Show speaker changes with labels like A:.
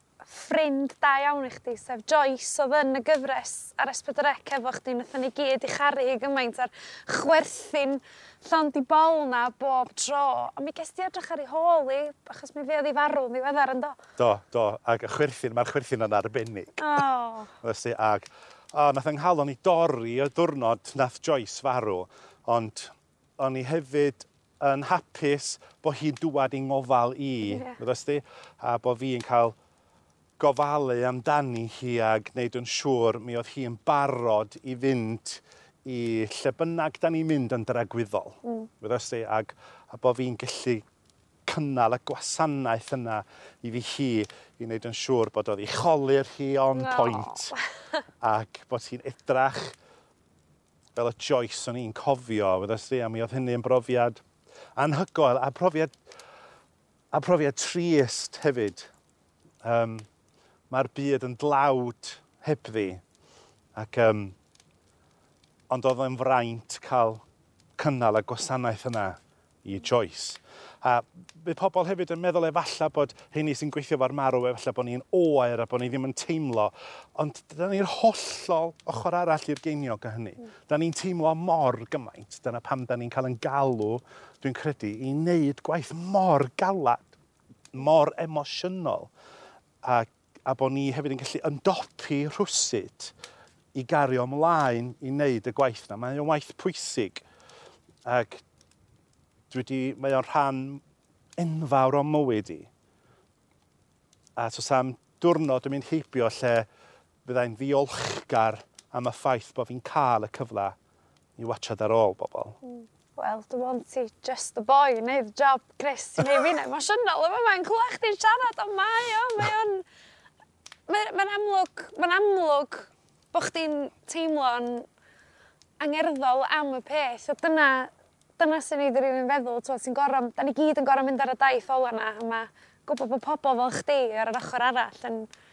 A: ffrind da iawn i chdi, sef Joyce oedd yn y gyfres ar S4C efo chdi, nath ni gyd i charu i gymaint ar chwerthin llond i bol na bob tro. A mi ges di edrych ar ei hôl i, achos mi fe oedd ei farw, mi weddar yn do.
B: Do, do, ac y chwerthin, mae'r chwerthin yn arbennig.
A: O. Oh.
B: ag, o, nath yng nghalon i dorri y diwrnod nath Joyce farw, ond o'n i hefyd yn hapus bod hi'n dŵad i'n ngofal i, yeah. di? A bod fi'n cael gofalu amdani hi a gwneud yn siŵr mi oedd hi yn barod i fynd i lle bynnag da ni'n mynd yn dragwyddol. Mm. Wyddos di, ag a bod fi'n gallu cynnal y gwasanaeth yna i fi hi i wneud yn siŵr bod oedd ei choli'r hi on no. point ac bod hi'n edrach fel y Joyce o'n i'n cofio, wyddos di, a mi oedd hynny yn brofiad anhygoel a profiad, a profiad trist hefyd. Um, mae'r byd yn dlawd hebddi. Ac, um, ond oedd o'n fraint cael cynnal y gwasanaeth yna i Joyce. A bydd pobl hefyd yn meddwl efallai bod heini sy'n gweithio fo'r marw, efallai bod ni'n oer a bod ni ddim yn teimlo. Ond dyna ni'r hollol ochr arall i'r geiniog o hynny. Mm. Da ni'n teimlo mor gymaint. Dyna pam da ni'n cael yn galw, dwi'n credu, i wneud gwaith mor galad, mor emosiynol. Ac a bod ni hefyd yn gallu ymdopi rhwsyd i gario ymlaen i wneud y gwaith yna. Mae o'n waith pwysig ac dwi wedi, mae o'n rhan enfawr o mywyd i. A tos am diwrnod yn mynd heibio lle byddai'n ddiolchgar am y ffaith bod fi'n cael y cyfle i watchad ar ôl bobl. Mm.
A: Wel, dy won ti just the boy i wneud job, Chris. Mi fi'n emosiynol yma, mae'n clywed chdi'n siarad, ond mae o, mae o'n ma' ma'n amlwg mae'n amlwg bod chdi'n teimlo'n angerddol am y peth a dyna dyna sy'n neud i rywun feddwl t'wo' ti'n gor'o' m- 'dan ni gyd yn gorau mynd ar y daith ola yna, a mae gwybod bod pobl fel chdi ar yr ochr arall yn